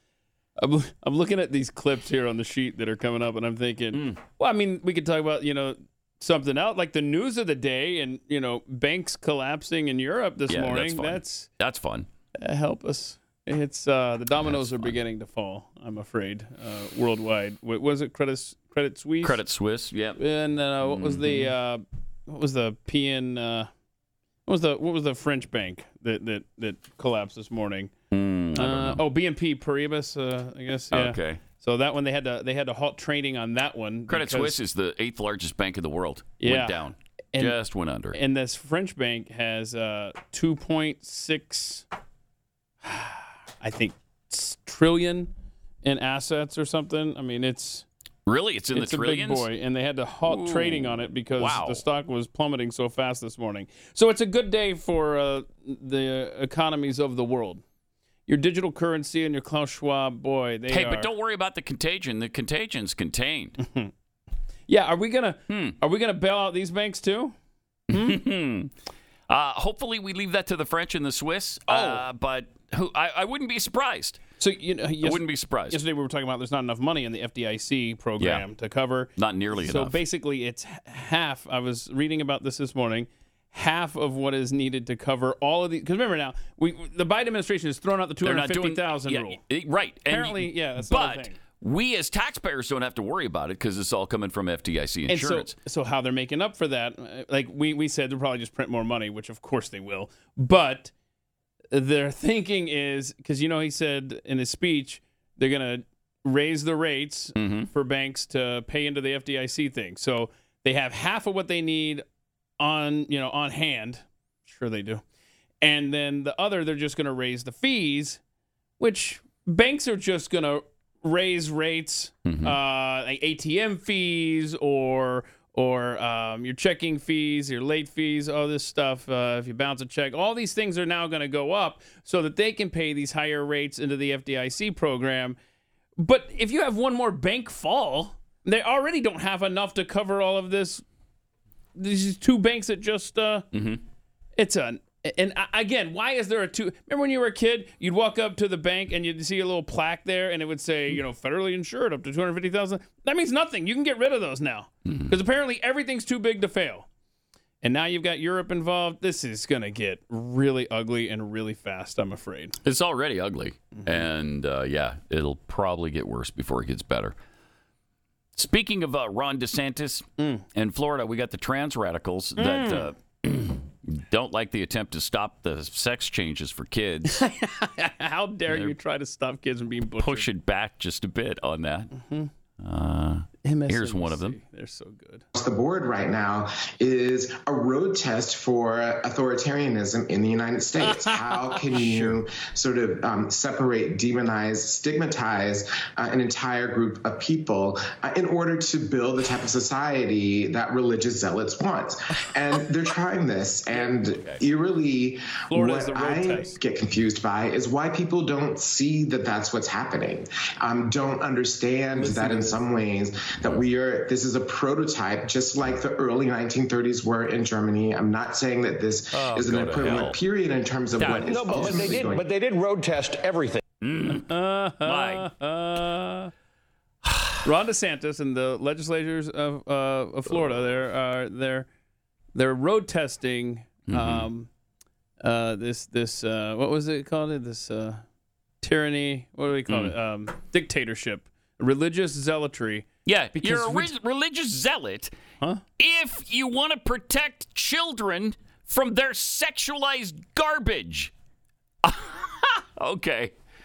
I'm, loo- I'm looking at these clips here on the sheet that are coming up, and I'm thinking, Hmm. well, I mean, we could talk about you know something out like the news of the day, and you know, banks collapsing in Europe this Yeah, that's morning. fun. That's, That's fun. uh, help us. It's uh, the dominoes are beginning to fall. I'm afraid uh, worldwide. What was it? Credit Credit Suisse. Credit Suisse, yeah. And then uh, what was the Mm-hmm. uh, what was the PN? Uh, what was the what was the French bank that that that collapsed this morning? Mm, Hmm, uh, oh, BNP Paribas, uh, I guess. Yeah. Okay. So that one they had to they had to halt trading on that one. Credit because- Suisse is the eighth largest bank in the world. Yeah. Went down. And- Just went under. and this French bank has uh, 2.6, I think, s- trillion in assets or something. I mean, it's really? It's in it's the a big trillions? boy, and they had to halt tradiing on it because Wow. the stock was plummeting so fast this morning. So it's a good day for uh, the economies of the world. Your digital currency and your Klaus Schwab, boy, they Hey, are- but don't worry about the contagion. The contagion's contained. Hmm. Yeah, are we gonna are we gonna bail out these banks too? uh, hopefully, we leave that to the French and the Swiss. Oh. Uh, but who, I, I wouldn't be surprised. So you know, yes- I wouldn't be surprised. yesterday we were talking about there's not enough money in the FDIC program to cover. Not nearly so enough. basically, it's h- half. I was reading about this this morning. Half of what is needed to cover all of the. Because remember now, we the Biden administration has thrown out the two They're hundred not fifty doing thousand yeah, rule. y- Right. And Apparently, yeah, that's the whole but thing. we as taxpayers don't have to worry about it because it's all coming from FDIC And so, insurance. so how they're making up for that? uh, Like we we said, they'll probably just print more money, which of course they will. But their thinking is because you know he said in his speech they're gonna raise the rates Mm-hmm. for banks to pay into the FDIC thing. So they have half of what they need on you know on hand. Sure they do. And then the other, they're just gonna raise the fees, which banks are just gonna raise rates uh, like ATM fees or or um, your checking fees, your late fees, all this stuff. Uh, if you bounce a check, all these things are now going to go up so that they can pay these higher rates into the FDIC program. But if you have one more bank fall, They already don't have enough to cover all of this. These two banks that just uh, Mm-hmm. it's an and I- again, why is there a two? Remember when you were a kid, you'd walk up to the bank and you'd see a little plaque there, and it would say, you know, federally insured up to two hundred fifty thousand. That means nothing. You can get rid of those now because apparently everything's too big to fail. And now you've got Europe involved. This is gonna get really ugly and really fast. I'm afraid. It's already ugly, Mm-hmm. and uh, yeah, it'll probably get worse before it gets better. Speaking of uh, Ron DeSantis Mm. in Florida, we got the trans radicals that uh, don't like the attempt to stop the sex changes for kids. How dare you try to stop kids from being butchered? Mm-hmm. Push it back just a bit on that. Uh, Here's one of them. They're so good. across the board right now is a road test for authoritarianism in the United States. How can you sort of um, separate, demonize, stigmatize uh, an entire group of people uh, in order to build the type of society that religious zealots want? And they're trying this, and eerily, what Florida's the road I test. get confused by is why people don't see that that's what's happening um, don't understand that in some ways that we are this is a prototype just like the early 1930s were in germany i'm not saying that this is an go to hell. equivalent period in terms of what is No, but, but ultimately they did. going But they did road test everything. Mm. My Uh, Ron DeSantis and the legislators of uh, of Florida, they're uh, they're they're road testing Mm-hmm. um, uh, this this uh, what was it called? This uh, tyranny? What do we Mm. call it? Um, dictatorship, religious zealotry. Yeah, Because you're a we- re- religious zealot if you want to protect children from their sexualized garbage. okay.